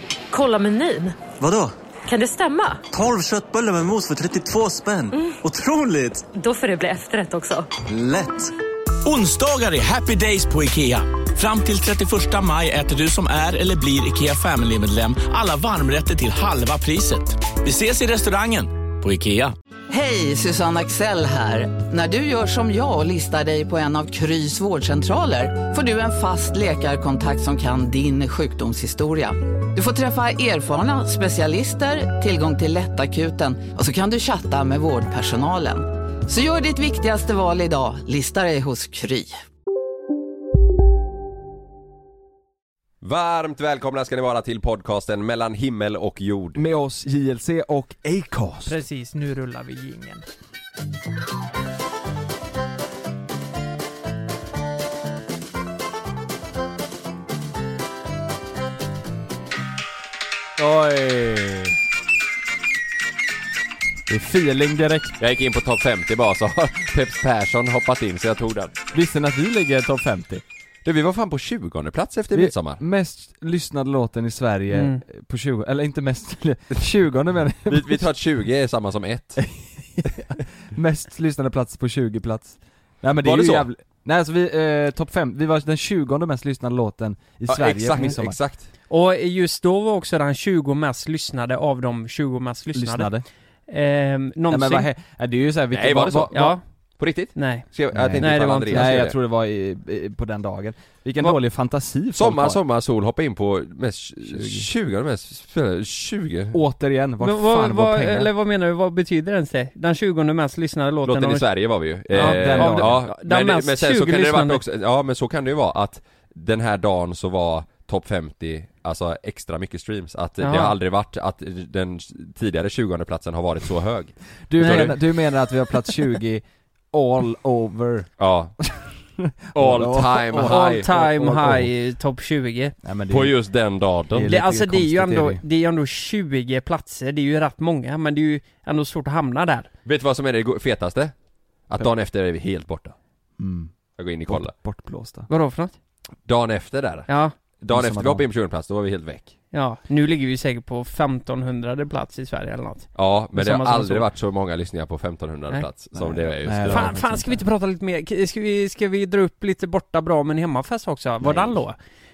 Kolla menyn. Vadå? Kan det stämma? 12 köttbullar med mos för 32 spänn. Mm. Otroligt! Då får det bli efterrätt också. Lätt! Onsdagar är happy days på IKEA. Fram till 31 maj äter du som är eller blir IKEA Family-medlem alla varmrätter till halva priset. Vi ses i restaurangen på IKEA. Hej, Susanne Axel här. När du gör som jag och listar dig på en av Krys vårdcentraler får du en fast läkarkontakt som kan din sjukdomshistoria. Du får träffa erfarna specialister, tillgång till lättakuten och så kan du chatta med vårdpersonalen. Så gör ditt viktigaste val idag, listar dig hos Kry. Varmt välkomna ska ni vara till podcasten mellan himmel och jord. Med oss JLC och Acast. Precis, nu rullar vi jingeln. Oj! Det är feeling direkt. Jag gick in på topp 50 bara så har Peps Persson hoppat in så jag tog den. Visste ni att vi ligger i topp 50? Du vi var fan på 20 plats efter Vi- midsommar. Mest lyssnade låten i Sverige Mm. på 20, eller inte mest, 20 menar jag. Vi, vi tar att 20 är samma som ett. Mest lyssnade plats på 20 plats. Nej men det Var är det ju så? jävligt Nej alltså vi, eh, topp 5, vi var den 20 mest lyssnade låten i Sverige på exakt, midsommar. exakt. Och just då var också den 20 mest lyssnade av de 20 mest lyssnade. Lyssnade. Ehm, Nej någonsin. men vad he- nej, det är ju såhär, Nej, var det så? ja, På riktigt? nej. Ska jag, jag Nej. tänkte Nej, det ifall var inte- Andreas Nej gör jag det. tror det var i, i, på den dagen. Vilken Vad- dålig fantasi folk Sommar, har. sommar, sol, hoppa in på mest 20, 20. mest, spelare. 20? Återigen, vart Men fan var, pengarna? eller vad menar du, vad betyder ens det? Den 20 mest lyssnade låten, Låten i av- Sverige var vi ju. Eh, den ja, dagen. men, Den men mest sen så 20 kan det varit lyssnande. också, ja men så kan det ju vara att den här dagen så var topp 50 Alltså extra mycket streams, att Ja. det har aldrig varit att den tidigare 20 platsen har varit så hög Du, Förstår menar, du menar att vi har plats 20 all over? Ja All time high All time all- all- high eh, topp 20. Nej, men det, På just den Det dagen är Det, lite alltså det är ju konstigt, ändå, är det. det är ju ändå 20 platser, det är ju rätt många men det är ju ändå svårt att hamna där. Vet du vad som är det go- fetaste? Att dagen efter är vi helt borta mm, Jag går in och kollar bort, bortblåsta. Vadå för något? Dagen efter där, Ja, dagen efter Som att vi hoppade de- in på 20 plats, då var vi helt väck ja. Nu ligger vi säkert på 1500 plats i Sverige eller något. Ja, men Men det har samma som aldrig så. varit så många lyssningar på 1500 Nej. plats som Nej. det är just Nej, nu det Fan, vet fan ska vi inte prata lite mer? K- Ska vi, ska vi dra upp lite borta bra men hemmafest också? Var den låg?